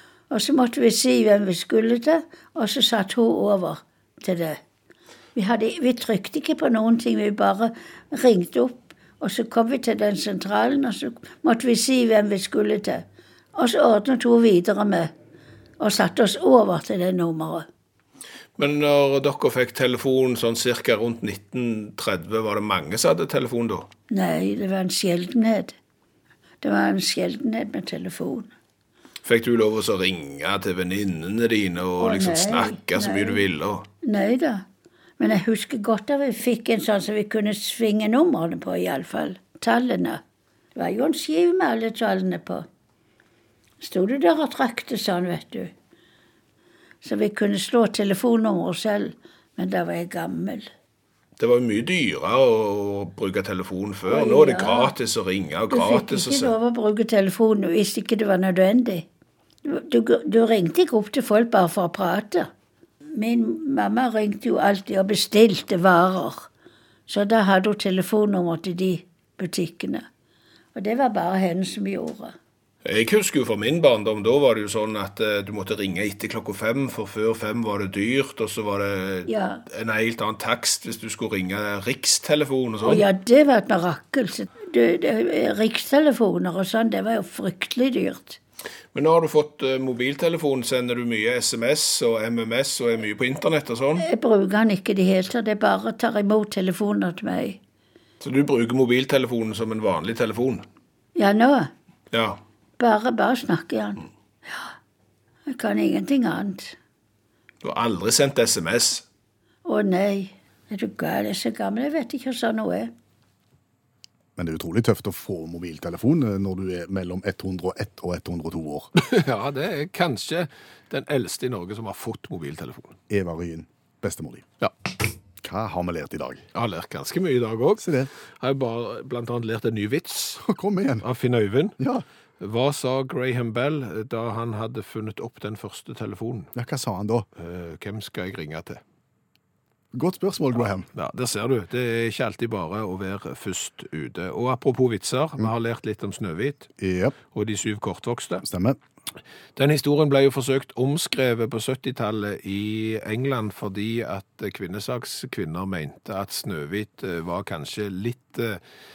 Og så måtte vi si hvem vi skulle til, og så satt hun over til det. Vi, hadde, vi trykte ikke på noen ting, vi bare ringte opp. Og så kom vi til den sentralen, og så måtte vi si hvem vi skulle til. Og så ordnet hun videre med og satte oss over til det nummeret. Men når dere fikk telefon sånn cirka rundt 1930, var det mange som hadde telefon da? Nei, det var en sjeldenhet. Det var en sjeldenhet med telefon. Fikk du lov å ringe til venninnene dine og liksom nei, snakke så mye du ville? Nei da. Men jeg husker godt da vi fikk en sånn som vi kunne svinge numrene på, iallfall. Tallene. Det var jo en skive med alle tallene på. Sto du der og trakte sånn, vet du. Så vi kunne slå telefonnummeret selv. Men da var jeg gammel. Det var mye dyrere å bruke telefon før. Nå er det gratis å ringe og gratis Du fikk ikke lov å bruke telefonen hvis ikke det var nødvendig. Du, du ringte ikke opp til folk bare for å prate. Min mamma ringte jo alltid og bestilte varer. Så da hadde hun telefonnummer til de butikkene. Og det var bare henne som gjorde. Jeg husker jo fra min barndom, da var det jo sånn at eh, du måtte ringe etter klokka fem, for før fem var det dyrt, og så var det Ja. en helt annen takst hvis du skulle ringe rikstelefon og sånn. ja, det var et mirakel. Rikstelefoner og sånn, det var jo fryktelig dyrt. Men nå har du fått eh, mobiltelefon, sender du mye SMS og MMS og er mye på internett og sånn. Jeg bruker den ikke i det hele tatt. Jeg bare tar imot telefoner til meg. Så du bruker mobiltelefonen som en vanlig telefon? Ja, nå. Ja. Bare, bare snakke igjen. Ja. Jeg kan ingenting annet. Du har aldri sendt SMS? Å nei, er du gal? Jeg er så gammel, jeg vet ikke hva sånn noe er. Men det er utrolig tøft å få mobiltelefon eh, når du er mellom 101 og 102 år. Ja, det er kanskje den eldste i Norge som har fått mobiltelefon. Eva Ryen, bestemor di. Ja. Hva har vi lært i dag? Jeg har lært ganske mye i dag òg. Jeg har bare blant annet lært en ny vits Kom igjen. av Finn Øyvind. Ja. Hva sa Graham Bell da han hadde funnet opp den første telefonen? ja, hva sa han da? Eh, hvem skal jeg ringe til? Godt spørsmål, Graham. Ja, Der ser du. Det er ikke alltid bare å være først ute. Og apropos vitser, vi har lært litt om Snøhvit yep. og de syv kortvokste. stemmer. Den historien ble jo forsøkt omskrevet på 70-tallet i England fordi at kvinnesakskvinner mente at Snøhvit eh, var kanskje litt eh,